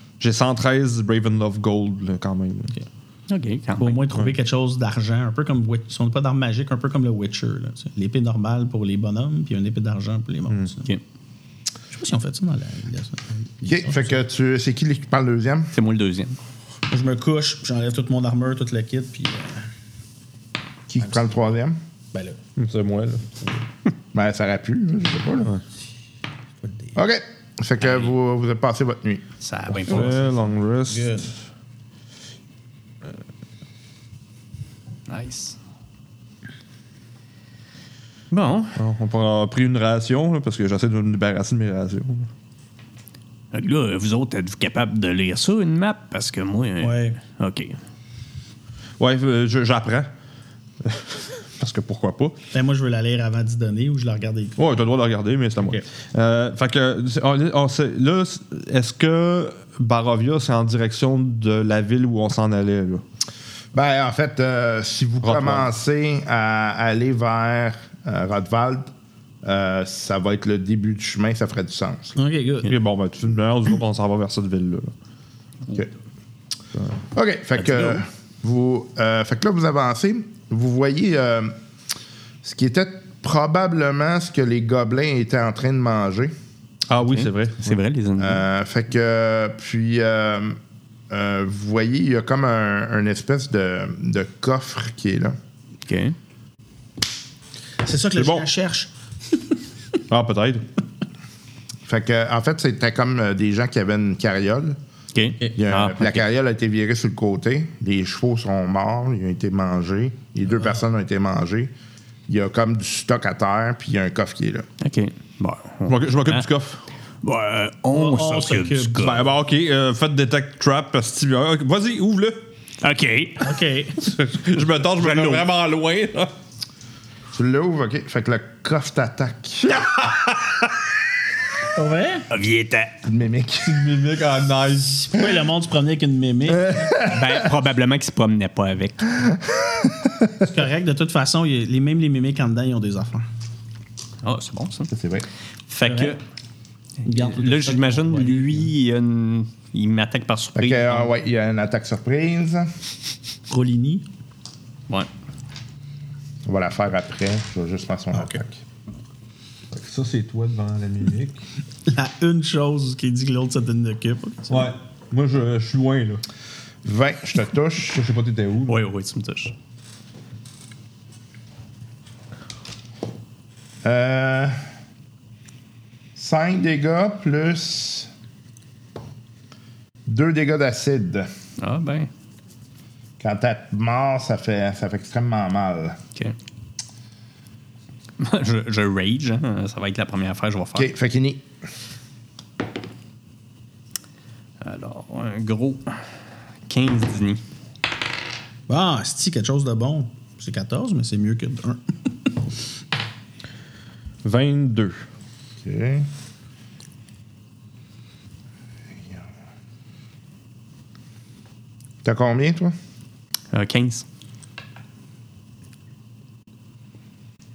J'ai 113 Ravenloft Gold là, quand même. là. Ok, quand Pour au même. moins trouver quelque chose d'argent. Un peu comme. Witch- Si on n'a pas d'arme magique, un peu comme le Witcher. là, tu sais. L'épée normale pour les bonhommes, puis une épée d'argent pour les Hmm. monstres. Ok. Je sais pas si on fait ça dans la. la- Ok, fait que tu. C'est qui qui parle deuxième? C'est moi le deuxième. Je me couche, puis j'enlève toute mon armure, tout le kit, puis. euh, Qui prend le troisième? ben là. C'est moi. Là. Ben, ça aurait pu, là, je sais pas, là. OK. Fait que vous, vous avez passé votre nuit. Ça a bien Ouais, long rest. Good. Nice. Bon, Bon, On pourra pris une ration là, parce que j'essaie de me débarrasser de mes rations. Fait que là, vous autres, êtes-vous capables de lire ça, une map? Parce que moi. euh, Ouais. OK. Ouais, euh, je- j'apprends. parce que pourquoi pas. Ben, moi, je veux la lire avant d'y donner ou je la regarde écrire. Ouais, t'as le droit de regarder, mais c'est à moi. Ok. Euh, fait que, c'est- on est- on sait- là, c'est- est-ce que Barovia, c'est en direction de la ville où on s'en allait, là? Ben, en fait, euh, si vous Rothwald. commencez à aller vers euh, Rothwald, euh, ça va être le début du chemin, ça ferait du sens. là. Ok, good. Ok, bon, ben, tu une manière ou d'une autre, on s'en va vers cette ville-là. là. OK. OK. Fait que, euh, vous, euh, fait que là, vous avancez. Vous voyez euh, ce qui était probablement ce que les gobelins étaient en train de manger. Ah oui, c'est vrai. C'est vrai, les amis. Euh, fait que, euh, puis, euh, euh, vous voyez, il y a comme un, un espèce de, de coffre qui est là. OK. C'est ça que le C'est bon. chien cherche. Ah, peut-être. Fait que, en fait, c'était comme euh, des gens qui avaient une carriole. OK. Il y a- Ah, puis La carriole a été virée sur le côté. Les chevaux sont morts. Ils ont été mangés. Les Ah. deux personnes ont été mangées. Il y a comme du stock à terre, puis il y a un coffre qui est là. OK. Bon. Je m'occupe- Je m'occupe Hein? du coffre. Bon, euh, on On s'occupe s'occupe. du Ben, gars. ben, ok, euh, faites Detect Trap, parce que Stevie- ah, Vas-y, ouvre-le. OK. Ok. je me tente, je me mets vraiment loin. là. Tu l'ouvres, OK? Fait que le coffre t'attaque. Ah! Pour vrai? Viens-t'en. Mimique. Mimique, ah, nice. Pourquoi le monde se promenait avec une mémé? Euh, C'est Ben, probablement qu'il se promenait pas avec. correct. De toute façon, il y a- les, même les mémés quand dedans, ils ont des affaires. Ah, c'est bon, ça. C'est vrai. Fait que. vrai. Ils gardent tout Là, le stock j'imagine, pour- lui, il, a une- il m'attaque par Fait surprise. que, euh, ouais, il y a une attaque surprise. Rolini. Ouais. On va la faire après. Je vais juste faire son Ah, attaque. Ça, c'est toi devant la mimique. La une chose qui dit que l'autre, ça te occupe. Ouais. Moi, je, je suis loin, là. 20, je te touche. Je sais pas, t'étais où. Ouais, ouais, tu me touches. Euh, 5 dégâts plus 2 dégâts d'acide. Ah, ben. Quand t'es mort, ça fait, ça fait extrêmement mal. OK. je, je rage. hein. Ça va être la première affaire que je vais faire. Ok, fait qu'il nie. Alors, un gros 15 dini. Bon, si quelque chose de bon. C'est 14, mais c'est mieux que 1. 22. Ok. T'as combien, toi? Euh, 15.